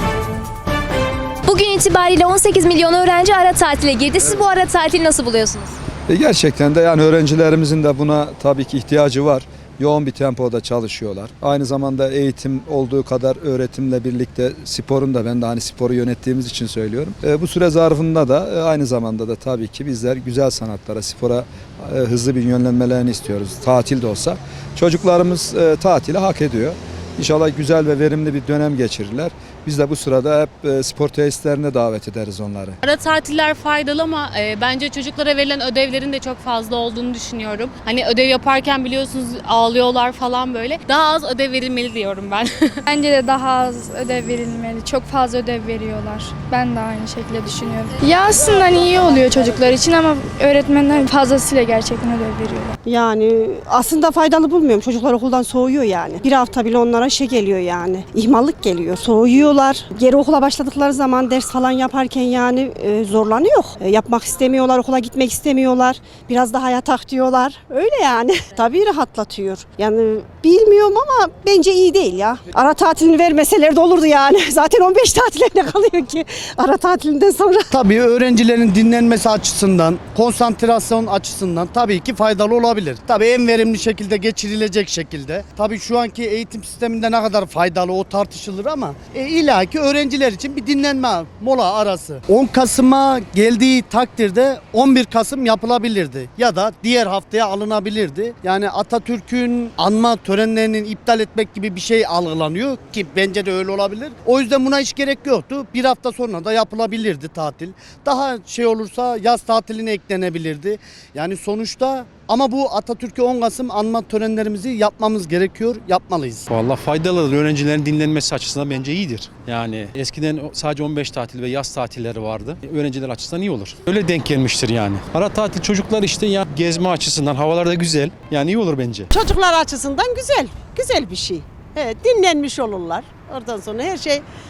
Bugün itibariyle 18 milyon öğrenci ara tatile girdi. Siz bu ara tatili nasıl buluyorsunuz? E gerçekten de yani öğrencilerimizin de buna tabii ki ihtiyacı var. Yoğun bir tempoda çalışıyorlar. Aynı zamanda eğitim olduğu kadar öğretimle birlikte sporun da ben de hani sporu yönettiğimiz için söylüyorum. E, bu süre zarfında da e, aynı zamanda da tabii ki bizler güzel sanatlara, spora e, hızlı bir yönlenmelerini istiyoruz. Tatil de olsa. Çocuklarımız e, tatili hak ediyor. İnşallah güzel ve verimli bir dönem geçirirler. Biz de bu sırada hep e, spor tesislerine davet ederiz onları. Ara tatiller faydalı ama e, bence çocuklara verilen ödevlerin de çok fazla olduğunu düşünüyorum. Hani ödev yaparken biliyorsunuz ağlıyorlar falan böyle. Daha az ödev verilmeli diyorum ben. Bence de daha az ödev verilmeli. Çok fazla ödev veriyorlar. Ben de aynı şekilde düşünüyorum. Ya aslında hani iyi oluyor çocuklar için ama öğretmenler fazlasıyla gerçekten ödev veriyorlar. Yani aslında faydalı bulmuyorum. Çocuklar okuldan soğuyor yani. Bir hafta bile onlara şey geliyor yani. İhmallık geliyor. Soğuyorlar. Geri okula başladıkları zaman ders falan yaparken yani e, zorlanıyor. E, yapmak istemiyorlar, okula gitmek istemiyorlar. Biraz daha yatak diyorlar. Öyle yani. Tabii rahatlatıyor. Yani bilmiyorum ama bence iyi değil ya. Ara tatilini vermeseler de olurdu yani. Zaten 15 tatillerine kalıyor ki ara tatilinden sonra. Tabii öğrencilerin dinlenmesi açısından, konsantrasyon açısından tabii ki faydalı olabilir. Tabii en verimli şekilde geçirilecek şekilde. Tabii şu anki eğitim sisteminde ne kadar faydalı o tartışılır ama e, illaki öğrenciler için bir dinlenme mola arası. 10 Kasım'a geldiği takdirde 11 Kasım yapılabilirdi ya da diğer haftaya alınabilirdi. Yani Atatürk'ün anma törenlerinin iptal etmek gibi bir şey algılanıyor ki bence de öyle olabilir. O yüzden buna hiç gerek yoktu. Bir hafta sonra da yapılabilirdi tatil. Daha şey olursa yaz tatiline eklenebilirdi. Yani sonuçta ama bu Atatürk'ü 10 Kasım anma törenlerimizi yapmamız gerekiyor, yapmalıyız. Vallahi faydalıdır. Öğrencilerin dinlenmesi açısından bence iyidir. Yani eskiden sadece 15 tatil ve yaz tatilleri vardı. Öğrenciler açısından iyi olur. Öyle denk gelmiştir yani. Ara tatil çocuklar işte ya gezme açısından havalar da güzel. Yani iyi olur bence. Çocuklar açısından güzel. Güzel bir şey. Evet, dinlenmiş olurlar. Oradan sonra her şey